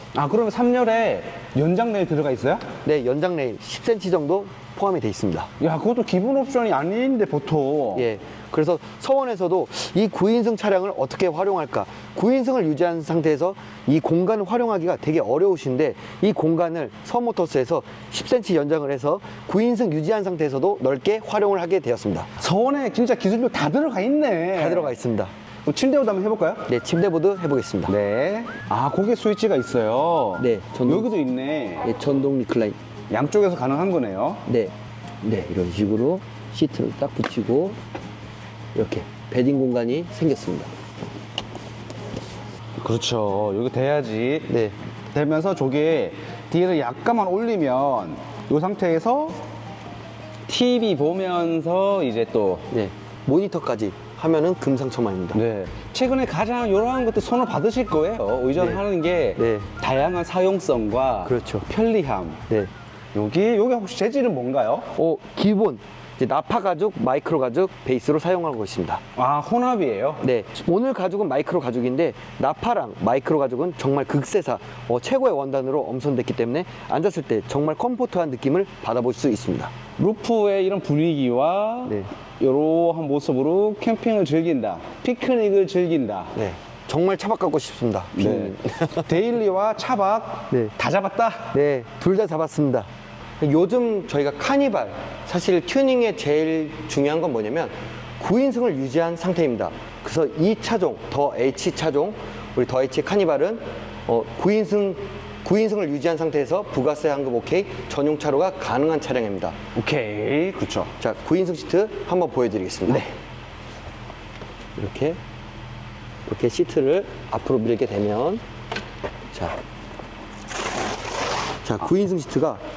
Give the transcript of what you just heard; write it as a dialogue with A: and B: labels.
A: 아, 그러면 3열에 연장 레일 들어가 있어요?
B: 네, 연장 레일 10cm 정도 포함이 되어 있습니다.
A: 야, 그것도 기본 옵션이 아닌데 보통.
B: 예. 그래서 서원에서도 이 9인승 차량을 어떻게 활용할까? 9인승을 유지한 상태에서 이 공간을 활용하기가 되게 어려우신데 이 공간을 서모터스에서 10cm 연장을 해서 9인승 유지한 상태에서도 넓게 활용을 하게 되었습니다.
A: 서원에 진짜 기술력 다 들어가 있네.
B: 다 들어가 있습니다.
A: 그럼 침대보다 한번 해볼까요?
B: 네, 침대보드 해보겠습니다.
A: 네. 아, 고개 스위치가 있어요.
B: 네, 전동.
A: 여기도 있네.
B: 네, 전동 리클라인.
A: 양쪽에서 가능한 거네요.
B: 네, 네 이런 식으로 시트를 딱 붙이고 이렇게 베딩 공간이 생겼습니다.
A: 그렇죠. 여기 돼야지.
B: 네,
A: 되면서 저게 뒤를 약간만 올리면 이 상태에서 TV 보면서 이제 또
B: 네 모니터까지 하면은 금상첨화입니다.
A: 네. 최근에 가장 이러한 것들 선호 받으실 거예요. 의존하는 게
B: 네.
A: 다양한 사용성과
B: 그렇죠.
A: 편리함.
B: 네,
A: 여기 여기 혹시 재질은 뭔가요?
B: 어 기본 나파 가죽, 마이크로 가죽 베이스로 사용하고 있습니다.
A: 아 혼합이에요.
B: 네, 오늘 가죽은 마이크로 가죽인데 나파랑 마이크로 가죽은 정말 극세사 어, 최고의 원단으로 엄선됐기 때문에 앉았을 때 정말 컴포트한 느낌을 받아볼 수 있습니다.
A: 루프의 이런 분위기와
B: 네.
A: 이러한 모습으로 캠핑을 즐긴다, 피크닉을 즐긴다.
B: 네, 정말 차박 갖고 싶습니다.
A: 네. 데일리와 차박
B: 네.
A: 다 잡았다.
B: 네, 둘 다 잡았습니다. 요즘 저희가 카니발, 사실 튜닝에 제일 중요한 건 뭐냐면 9인승을 유지한 상태입니다. 그래서 이 차종, 더 H 차종, 우리 더 H 카니발은 어, 9인승, 9인승을 유지한 상태에서 부가세 환급 오케이 전용 차로가 가능한 차량입니다.
A: 오케이, 그렇죠.
B: 자, 9인승 시트 한번 보여드리겠습니다.
A: 네.
B: 이렇게 이렇게 시트를 앞으로 밀게 되면 자, 자 9인승 시트가